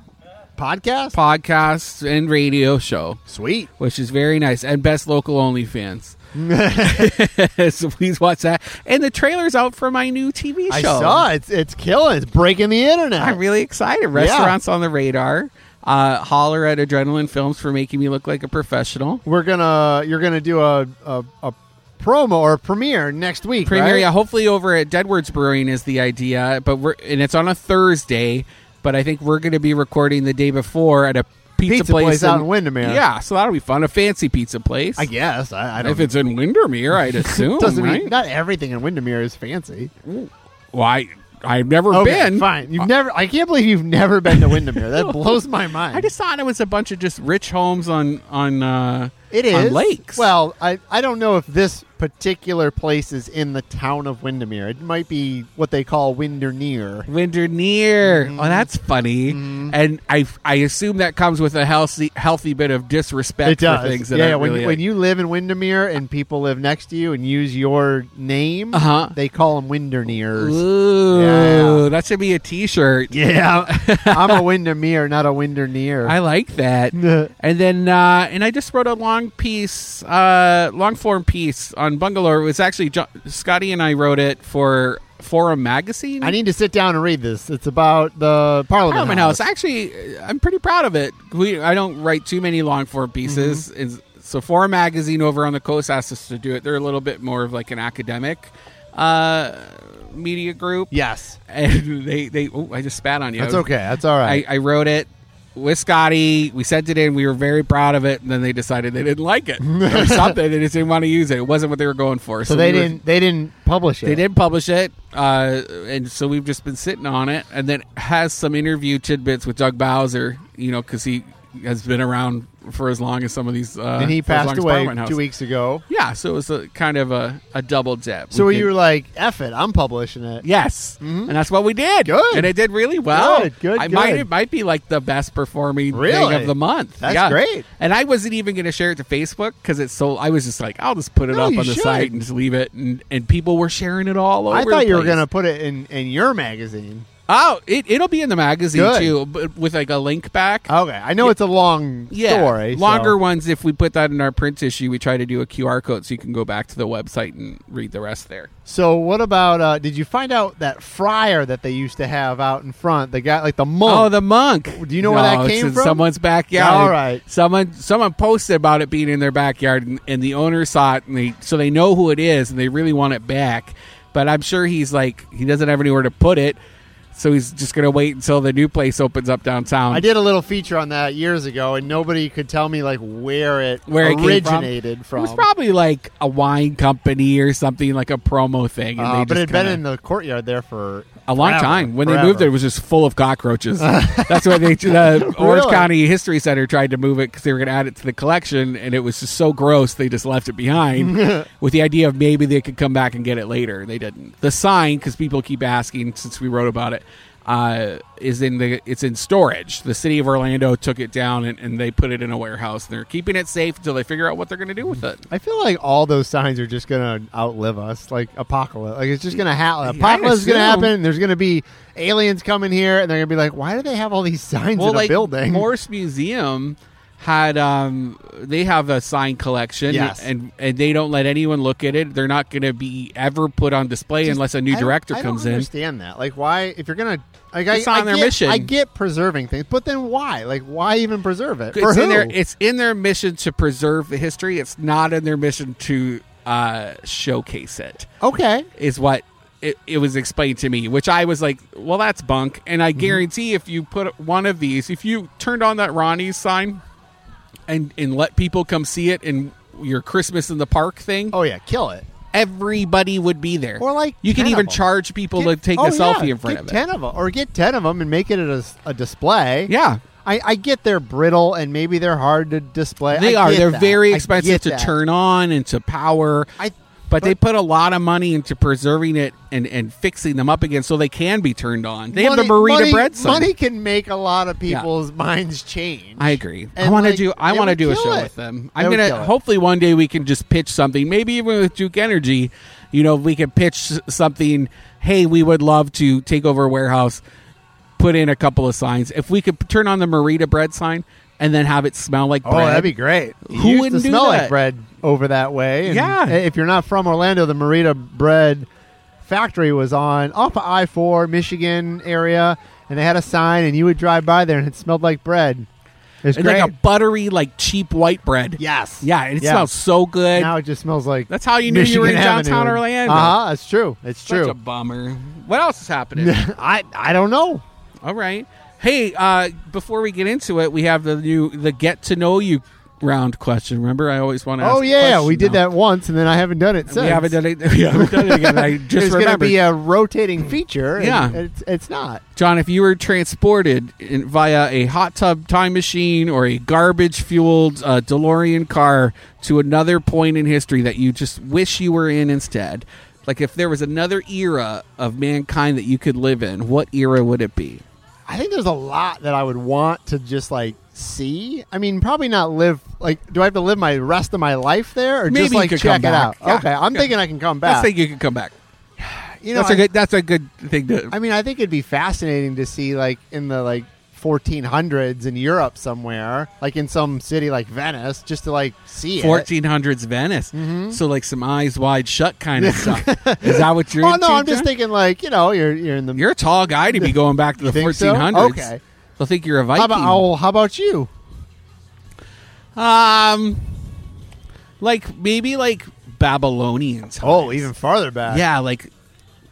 Podcast. podcast and radio show. Sweet. which is very nice, and best local OnlyFans. so please watch that. And the trailer's out for my new TV show. I saw it. it's it's killing. It's breaking the internet. I'm really excited. Restaurants on the radar. Uh, holler at Adrenaline Films for making me look like a professional. We're gonna you're gonna do a a, a promo or premiere next week. Premier, right? yeah, hopefully over at Deadwards Brewing is the idea, but we're and it's on a Thursday, but I think we're going to be recording the day before at a pizza, Pizza place out in Windermere. Yeah, so that'll be fun. A fancy pizza place. I guess. I, I don't. if it's in Windermere, I'd assume. doesn't right? mean not everything in Windermere is fancy. well, I I've never Okay, been. fine. You've never. I can't believe you've never been to Windermere. That blows my mind. I just thought it was a bunch of just rich homes on on uh, It is on lakes. Well, I I don't know if this particular place is in the town of Windermere. It might be what they call Windermere. Windermere. Mm-hmm. Oh, that's funny. And I I assume that comes with a healthy healthy bit of disrespect It does. for things that yeah, I when, really when you live in Windermere and people live next to you and use your name, Uh-huh. they call them Winderneers. Ooh, Yeah. that should be a T-shirt. Yeah, I'm a Windermere, not a Winderneer. I like that. and then, uh, and I just wrote a long piece, uh, long form piece on Bungalow. It was actually jo- Scotty and I wrote it for Forum Magazine. I need to sit down and read this. It's about the Parliament, Parliament House. House. Actually, uh, I'm pretty proud of it. We, I don't write too many long Mm-hmm. form pieces. Is So, Forum Magazine over on the coast asked us to do it. They're a little bit more of like an academic uh, media group. Yes, And they, they, oh, I just spat on you. that's okay. That's all I, right. I wrote it with Scotty. We sent it in. We were very proud of it, and then they decided they didn't like it or something. They just didn't want to use it. It wasn't what they were going for. so they we were- didn't. They didn't publish it. they did publish it, uh, and so we've just been sitting on it, and then it has some interview tidbits with Doug Bowser. You know, because he has been around for as long as some of these. Uh, And he for as long passed as away Parliament House. two weeks ago. Yeah, so it was a kind of a, a double dip. So We you did- were like, "F it, I'm publishing it." Yes, and that's what we did. Good. and it did really well. Good, good, I might good. it might be like the best performing Really? thing of the month. That's Yeah. great. And I wasn't even going to share it to Facebook because it's so. I was just like, I'll just put it No, up you on the should. site and just leave it. And, and people were sharing it all over. I thought the you were place. going to put it in in your magazine. Oh, it it'll be in the magazine Good. too, but with like a link back. Okay, I know it's a long yeah, story. so- longer ones. If we put that in our print issue, we try to do a QR code so you can go back to the website and read the rest there. So what about? Uh, did you find out that friar that they used to have out in front? The guy, like the monk. Oh, the monk. Do you know where that it's came in from? Someone's backyard. All right. Someone someone posted about it being in their backyard, and, and the owner saw it, and they so they know who it is, and they really want it back. But I'm sure he's like he doesn't have anywhere to put it, so he's just gonna wait until the new place opens up downtown. I did a little feature on that years ago, and nobody could tell me like where it Where it came from. originated It from. was probably like a wine company or something, like a promo thing. And Uh, they but it just had been kinda- in the courtyard there for a long forever, time. When they forever. moved it, it was just full of cockroaches. That's why they the Orange Really? County History Center tried to move it because they were going to add it to the collection, and it was just so gross they just left it behind with the idea of maybe they could come back and get it later. They didn't. The sign, because people keep asking since we wrote about it. Uh, is in the it's in storage. The city of Orlando took it down and, and they put it in a warehouse. And they're keeping it safe until they figure out what they're going to do with it. I feel like all those signs are just going to outlive us, like apocalypse. Like it's just going to happen. I Apocalypse is going to assume. happen. And there's going to be aliens coming here, and they're going to be like, "Why do they have all these signs in a building?" Morse Museum had um they have a sign collection Yes. and and they don't let anyone look at it. They're not going to be ever put on display unless a new I- director I comes don't in. Understand that? Like, why? If you're gonna, like, I, It's on I their get, mission. I get preserving things, but then why? Like, why even preserve it? For It's who? in their it's in their mission to preserve the history. It's not in their mission to uh showcase it. okay. Is what it, it was explained to me, which I was like, well, that's bunk. And Mm-hmm. I guarantee if you put one of these, if you turned on that Ronnie's sign and, and let people come see it in your Christmas in the Park thing, Oh yeah, kill it. everybody would be there. Or, like, you 10 can of even them. charge people Get- to take oh, a selfie yeah, in front get of it. Ten of them, or get ten of them and make it a, a display. Yeah, I, I get they're brittle and maybe they're hard to display. they I are. get They're that. very I expensive get to that. turn on and to power. I but, they put a lot of money into preserving it and, and fixing them up again so they can be turned on. They have the Marita money, bread sign. Money can make a lot of people's minds change. I agree. I And, want to like, do. I they want to would do a kill show it. with them. They I'm would gonna. kill it. Hopefully, one day we can just pitch something. Maybe even with Duke Energy, you know, we can pitch s- something. Hey, we would love to take over a warehouse, put in a couple of signs. If we could turn on the Marita bread sign and then have it smell like Oh, bread, that'd be great. You Who used wouldn't to do smell like that? bread over that way? and Yeah. If you're not from Orlando, the Marita Bread factory was on off of I four Michigan area, and they had a sign, and you would drive by there, and it smelled like bread. It's and like a great. buttery, like cheap white bread. Yes. Yeah, and it Yeah. smells so good. Now it just smells like. That's how you knew you were in downtown Orlando. Uh huh. It's true. It's Such a true. bummer. What else is happening? I I don't know. All right. Hey, uh, before we get into it, we have the new the get to know you round question. Remember, I always want to. Oh yeah, we did that once, and then I haven't done it since. We haven't done it. We haven't done it again. I just It's going to remembered, be a rotating feature. and Yeah. it's, it's not. John. If you were transported in, via a hot tub time machine or a garbage fueled uh, DeLorean car to another point in history that you just wish you were in instead, like if there was another era of mankind that you could live in, what era would it be? I think there's a lot that I would want to just like see. I mean, probably not live. Like, do I have to live my rest of my life there, or Maybe just you like could check come it back. out? Yeah. Okay, I'm Yeah. thinking I can come I back. think you could come back. you know, that's a I- good. That's a good thing to. I mean, I think it'd be fascinating to see like in the like 1400s in Europe somewhere, like in some city like Venice, just to like see it. Mm-hmm. 1400s Venice. So like some eyes wide shut kind of stuff. Is that what you're? Well, into, Oh, no, I'm just John? thinking like you know you're you're in the. You're a tall guy to be going back to the think so? 1400s. Okay. They'll think you're a Viking. how about oh, how about you? um, like maybe like Babylonians. Oh, even farther back. yeah, like